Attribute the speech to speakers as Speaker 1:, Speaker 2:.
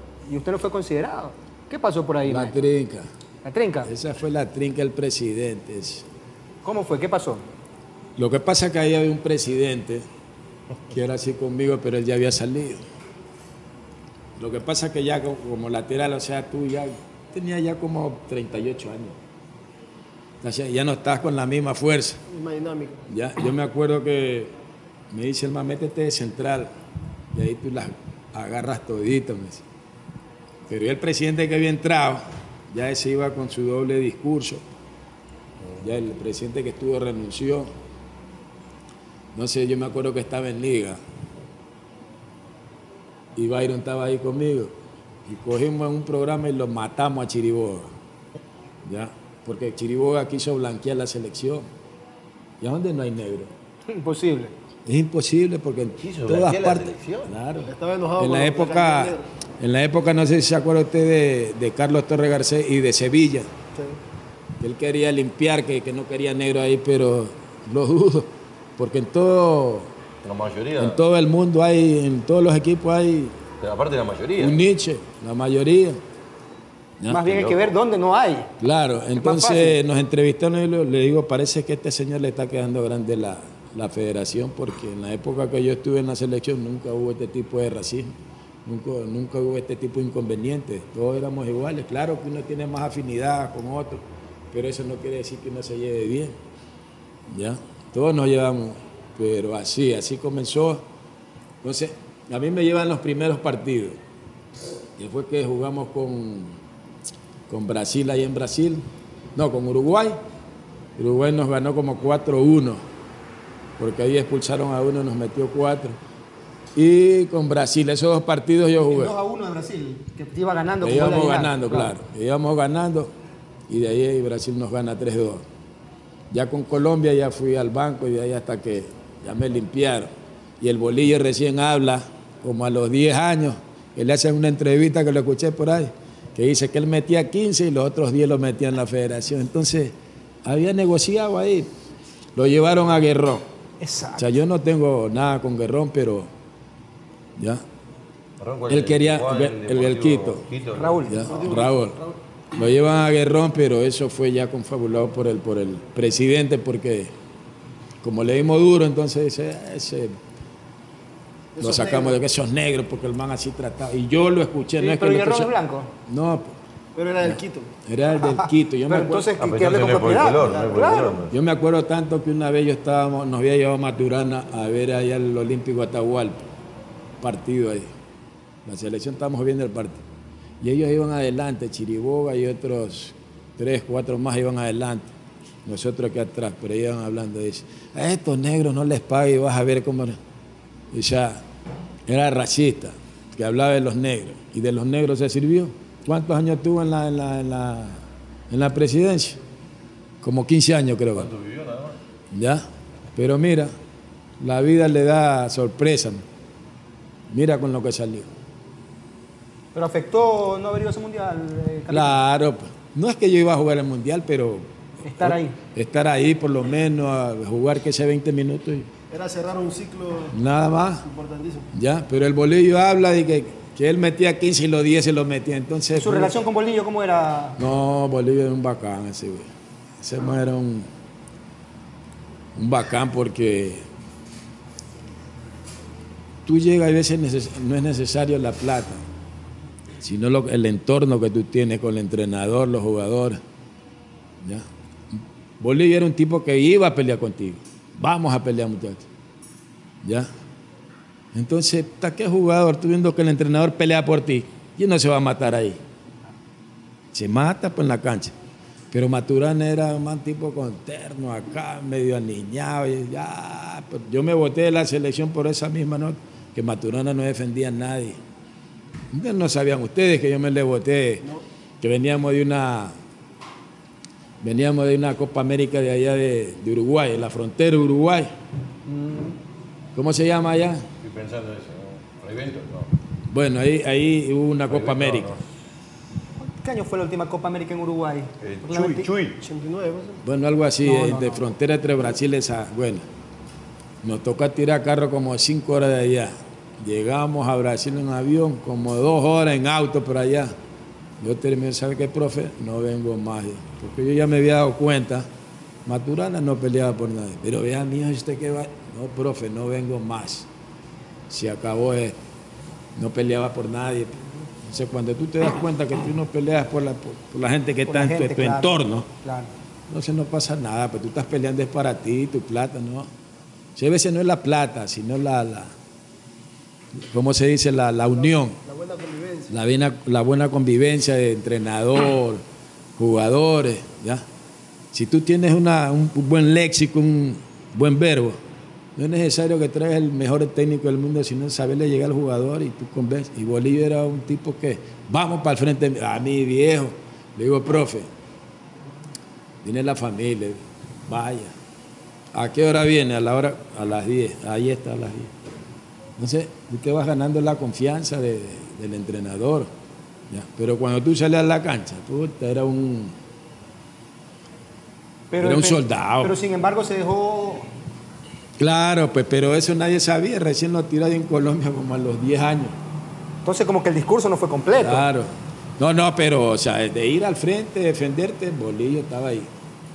Speaker 1: y usted no fue considerado. ¿Qué pasó por ahí?
Speaker 2: La
Speaker 1: maestro?
Speaker 2: trinca.
Speaker 1: ¿La trinca?
Speaker 2: Esa fue la trinca del presidente.
Speaker 1: ¿Cómo fue? ¿Qué pasó?
Speaker 2: Lo que pasa es que ahí había un presidente que era así conmigo, pero él ya había salido. Lo que pasa es que ya co- como lateral, o sea, tú ya tenías ya como 38 años. O sea, ya no estás con la misma fuerza.
Speaker 3: Misma dinámica.
Speaker 2: Ya, yo me acuerdo que me dice el métete de central y ahí tú las agarras todito. Me dice. Pero ya el presidente que había entrado, ya ese iba con su doble discurso. Ya el presidente que estuvo renunció. No sé, yo me acuerdo que estaba en liga. Y Byron estaba ahí conmigo. Y cogimos un programa y lo matamos a Chiriboga. ¿Ya? Porque Chiriboga quiso blanquear la selección. ¿Y a dónde no hay negro?
Speaker 1: Imposible.
Speaker 2: Es imposible porque en
Speaker 4: ¿Quiso
Speaker 2: todas
Speaker 4: la
Speaker 2: partes. Claro.
Speaker 3: Estaba enojado
Speaker 2: En la época, en la época, no sé si se acuerda usted de, de Carlos Torres Garcés y de Sevilla.
Speaker 3: Sí.
Speaker 2: que Él quería limpiar, que, que no quería negro ahí, pero lo dudo. Porque en todo,
Speaker 4: La mayoría.
Speaker 2: en todo el mundo hay, en todos los equipos hay
Speaker 4: Pero aparte la mayoría.
Speaker 2: Un Nietzsche, la mayoría. ¿ya?
Speaker 1: Más bien hay que ver dónde no hay.
Speaker 2: Claro, entonces nos entrevistaron y le le digo, parece que a este señor le está quedando grande la, la federación porque en la época que yo estuve en la selección nunca hubo este tipo de racismo, nunca, nunca hubo este tipo de inconvenientes, todos éramos iguales, claro que uno tiene más afinidad con otro, pero eso no quiere decir que uno se lleve bien, ¿ya? Todos nos llevamos, pero así, así comenzó. Entonces, a mí me llevan los primeros partidos, y fue que jugamos con, con Brasil ahí en Brasil, no, con Uruguay. Uruguay nos ganó como 4-1, porque ahí expulsaron a uno, nos metió 4. Y con Brasil, esos dos partidos yo jugué.
Speaker 1: 2 a 1 de Brasil, que te iba ganando. De
Speaker 2: íbamos ganando, claro. que íbamos ganando y de ahí Brasil nos gana 3-2. Ya con Colombia ya fui al banco y de ahí hasta que ya me limpiaron. Y el bolillo recién habla, como a los 10 años, que le hacen una entrevista que lo escuché por ahí, que dice que él metía 15 y los otros 10 lo metían en la federación. Entonces, había negociado ahí. Lo llevaron a Guerrón. O
Speaker 1: Exacto.
Speaker 2: sea, yo no tengo nada con Guerrón, pero ya. Él quería- el- el- Quito.
Speaker 1: Raúl.
Speaker 2: Ya, Raúl. Lo llevan a Guerrón, pero eso fue ya confabulado por el, por el presidente, porque como le dimos duro, entonces ese, ese- lo sacamos de que esos negros, porque el man así trataba. Y yo lo escuché,
Speaker 1: Sí,
Speaker 2: no es que
Speaker 1: pero
Speaker 2: lo
Speaker 1: Guerrón
Speaker 2: escuché-
Speaker 1: es blanco.
Speaker 2: No,
Speaker 3: Pero era del Quito.
Speaker 2: era el del Quito. Yo me
Speaker 1: Pero
Speaker 2: acuerdo-
Speaker 1: entonces,
Speaker 4: Ah,
Speaker 1: que,
Speaker 4: pero
Speaker 1: que hable con propiedad.
Speaker 4: color, no es por el
Speaker 1: claro.
Speaker 4: color.
Speaker 2: Yo me acuerdo tanto que una vez yo estábamos, nos había llevado Maturana a ver allá el Olímpico Atahualpa, partido ahí. La selección estábamos viendo el partido. Y ellos iban adelante, Chiriboga y otros tres, cuatro más iban adelante. Nosotros aquí atrás, pero iban hablando. Dice, a estos negros no les pague y vas a ver cómo. Y ya, era racista, que hablaba de los negros. Y de los negros se sirvió. ¿Cuántos años tuvo en la, en la, en la, en la presidencia? Como 15 años creo. que. ¿Ya? Pero mira, la vida le da sorpresa. Mira con lo que salió.
Speaker 1: Pero afectó no haber ido a ese mundial. eh?
Speaker 2: Claro, pues, no es que yo iba a jugar el mundial, pero
Speaker 1: Estar ahí.
Speaker 2: estar ahí por lo menos, a jugar que sea 20 minutos y
Speaker 3: Era cerrar un ciclo
Speaker 2: nada más.
Speaker 3: importantísimo.
Speaker 2: Ya, pero el bolillo habla de que, que él metía 15 y los 10 se los metía. Entonces,
Speaker 1: ¿Su relación con Bolillo cómo era?
Speaker 2: No, Bolivia era un bacán ese güey. Ese man era un, un bacán porque tú llegas y a veces no es necesario la plata, sino lo- el entorno que tú tienes con el entrenador, los jugadores. ¿ya? Bolivia era un tipo que iba a pelear contigo. Vamos a pelear, muchachos. ¿Ya? Entonces, ¿hasta qué jugador? Tú viendo que el entrenador pelea por ti. Y no se va a matar ahí. Se mata pues en la cancha. Pero Maturana era un man tipo con terno acá, medio aniñado. Y ya, pues, yo me boté de la selección por esa misma nota, que Maturana no defendía a nadie. Ustedes no sabían ustedes que yo me le boté, que veníamos de una veníamos de una Copa América de allá de, de Uruguay, en la frontera Uruguay. ¿Cómo se llama allá?
Speaker 4: Pensando eso, ¿no? ¿Hay eventos? No.
Speaker 2: Bueno, ahí, ahí hubo una Copa. América.
Speaker 1: ¿Qué año fue la última Copa América en Uruguay?
Speaker 4: Eh, Chuy, Chuy.
Speaker 3: 89, ¿no?
Speaker 2: Bueno, algo así,
Speaker 1: No,
Speaker 2: eh,
Speaker 1: no,
Speaker 2: de
Speaker 1: no.
Speaker 2: frontera entre Brasil y esa. Bueno, nos tocó tirar carro como cinco horas de allá. Llegamos a Brasil en avión, como dos horas en auto por allá. Yo terminé, ¿sabe qué, profe? No vengo más. Porque yo ya me había dado cuenta, Maturana no peleaba por nadie. Pero vea, mijo, ¿usted qué va? No, profe, no vengo más. Se acabó esto. No peleaba por nadie. Entonces, cuando tú te das cuenta que tú no peleas por la, por, por la gente que
Speaker 1: por
Speaker 2: está en tu-
Speaker 1: gente,
Speaker 2: tu
Speaker 1: claro.
Speaker 2: entorno,
Speaker 1: Claro.
Speaker 2: entonces no pasa nada, pero tú estás peleando es para ti, tu plata, ¿no? Si a veces no es la plata, sino la, la ¿cómo se dice? La, la unión,
Speaker 3: La buena convivencia.
Speaker 2: la buena, la buena convivencia de entrenador, jugadores, ¿ya? Si tú tienes una, un buen léxico, un buen verbo, no es necesario que traigas el mejor técnico del mundo, sino saberle llegar al jugador y tú convences. Y Bolillo era un tipo que, vamos para el frente, a mi viejo, le digo, profe, viene la familia, vaya. ¿A qué hora viene? A la hora, a las 10, ahí está a las 10. Entonces, tú te vas ganando la confianza de- del entrenador. ¿ya? Pero cuando tú sales a la cancha, puta, era un, Era un soldado.
Speaker 1: Pero sin embargo se dejó.
Speaker 2: Claro, pues, pero eso nadie sabía. Recién lo tirado en Colombia como a los 10 años.
Speaker 1: Entonces como que el discurso no fue completo.
Speaker 2: Claro. No, no, pero, o sea, de ir al frente, defenderte, Bolillo estaba ahí.